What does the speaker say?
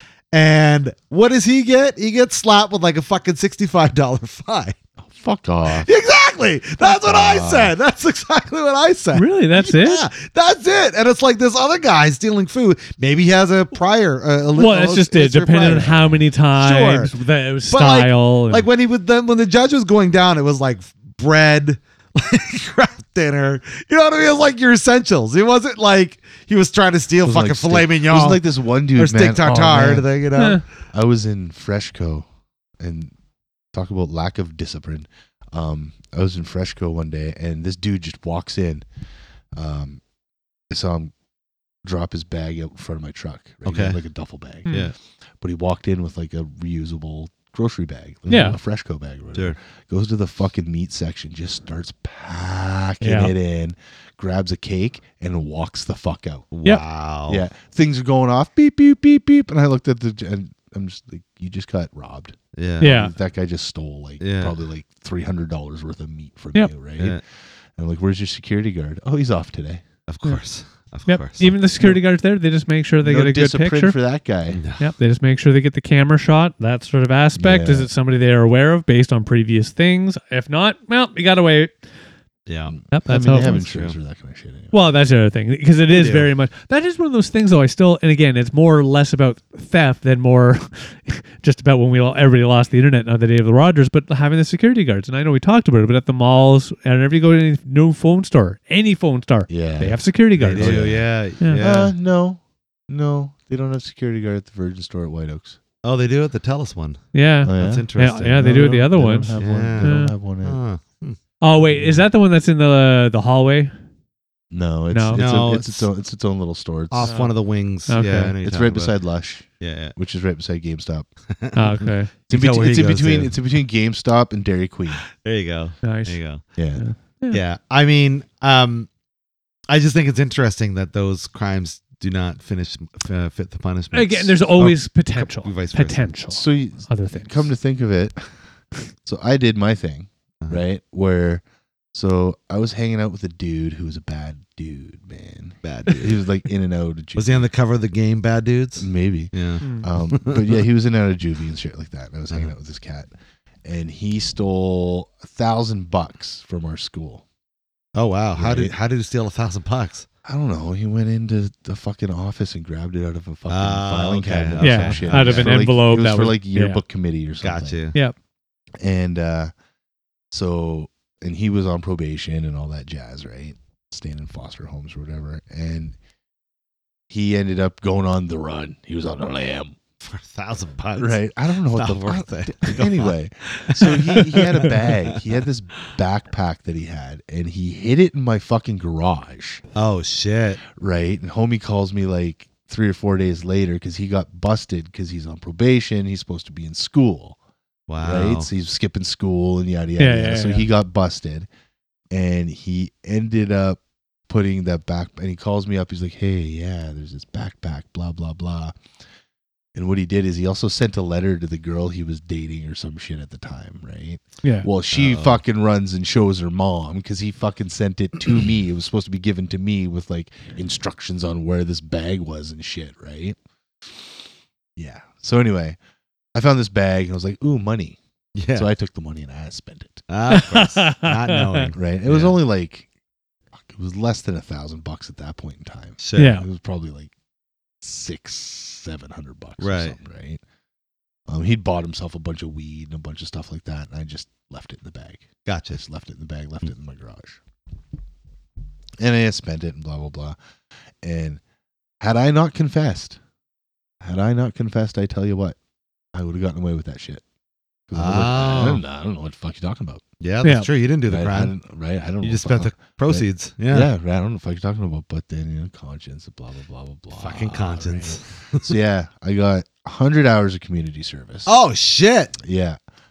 And what does he get? He gets slapped with like a fucking $65 fine. Oh, fuck off. exactly. That's what I said. That's exactly what I said. really? That's it? Yeah, that's it. And it's like this other guy stealing food. Maybe he has a prior. uh, A, a li- Well, that's a just it. history Depending prior. on how many times, the style. Like when he would then when the judge was going down, it was like bread, like craft dinner. You know what I mean? It was like your essentials. It wasn't like he was trying to steal It was fucking like filet steak- mignon It was like this one dude, or steak man. Oh, tartare. or man. anything, you know? Huh. I was in Freshco and talk about lack of discipline. Um, I was in Freshco one day and this dude just walks in. Um, I saw him drop his bag out in front of my truck. right? He had, Okay. Like a duffel bag. Hmm. Yeah. But he walked in with like a reusable grocery bag. like Yeah. A Freshco bag or whatever. Goes to the fucking meat section, just starts packing Yeah. it in, grabs a cake and walks the fuck out. Yep. Wow. Oh. Yeah, things are going off. Beep beep beep beep. And I looked at the and I'm just like, you just got robbed. Yeah. yeah. That guy just stole like Yeah. probably like three hundred dollars worth of meat from Yep. you, right? Yeah. And I'm like, where's your security guard? Oh, he's off today. Of course. Of Yep. course. Even the security guards there, they just make sure they no get a good discipline picture. for that guy. Yep. They just make sure they get the camera shot, that sort of aspect. Is Yeah. it somebody they are aware of based on previous things? If not, well, you got to wait. yeah. Yep, I that's mean, how they it have works. insurance for that kind of shit anyway. Well, that's the other thing because it is do. very much that is one of those things though. I still and again, it's more or less about theft than more just about when we all everybody lost the internet on the day of the Rogers. But having the security guards and I know we talked about it, but at the malls and whenever you go to any new phone store, any phone store, Yeah. they have security guards. do. Oh, yeah. Yeah. Uh, no, no, they don't have security guard at the Virgin store at White Oaks. oh, they do it. The Telus one. Yeah. That's Oh, yeah? No, yeah, interesting. yeah, they do it the other don't ones. have one. Yeah. They Yeah. don't have one. at- Huh. Oh wait, is that the one that's in the the hallway? No, it's No. It's, No, a, it's, its it's- own it's its own little store. It's, off Uh, one of the wings. okay. Yeah, I know you're it's talking right about. beside Lush, Yeah, which is right beside GameStop. yeah. Oh, okay, It's in, You tell bet- where it's he in goes between. to. It's in between GameStop and Dairy Queen. There you go. nice. There you go. Yeah, Yeah. Yeah. I mean, um, I just think it's interesting that those crimes do not finish uh, fit the punishment. Again, there's always potential, vice versa. potential. So you, Other things. come to think of it, so I did my thing, Uh-huh. right? Where, so I was hanging out with a dude who was a bad dude, man. bad. He Dude. was like in and out of juvie. Oh, Was he on the cover of the game, Bad Dudes? Maybe. Yeah. Mm. Um, but yeah, he was in and out of juvie and shit like that. And I was hanging Uh-huh. out with this cat, and he stole a thousand bucks from our school. Oh wow. How did Right. how did he steal a thousand bucks? I don't know. He went into the fucking office and grabbed it out of a fucking Ah, filing okay, cabinet. or Yeah, some shit. out of It was an for, like- envelope It was that for was- like yeah. yearbook committee or something. Gotcha. and uh so and he was on probation and all that jazz right staying in foster homes or whatever and he ended up going on the run he was on the lam For a thousand bucks, right i don't know It's what the not fuck worth it. anyway so he, he had a bag he had this backpack that he had and he hid it in my fucking garage Oh shit. right? And homie calls me like three or four days later because he got busted because he's on probation. He's supposed to be in school, Wow. right? So he's skipping school and yada yada. Yeah, yada. yeah, so yeah. he got busted, and he ended up putting that back and he calls me up he's like hey yeah there's this backpack blah blah blah and what he did is he also sent a letter to the girl he was dating or some shit at the time right Yeah. well she Oh. fucking runs and shows her mom because he fucking sent it to me it was supposed to be given to me with like instructions on where this bag was and shit right yeah so anyway i found this bag and i was like ooh money Yeah. so i took the money and i spent it Ah, of course. Not knowing. right? It was Yeah. only like fuck, it was less than a thousand bucks at that point in time. Sure. Yeah. It was probably like six, seven hundred bucks, Right. Or something, right? Um, he'd bought himself a bunch of weed and a bunch of stuff like that, and I just left it in the bag. Gotcha. Just left it in the bag, left it in my garage, and I spent it and blah blah blah. And had I not confessed, had I not confessed, I tell you what, I would have gotten away with that shit. 'Cause I was like, I, Oh. don't, know- I don't know what the fuck you're talking about. Yeah, that's Yeah. true. You didn't do the right? I crime. don't, right? I don't. You know just if I- spent the proceeds. Yeah. yeah, right. I don't know if I was talking about, but then you know, conscience, blah blah blah blah blah. Fucking conscience. right? so yeah, I got hundred hours of community service. Oh shit. yeah,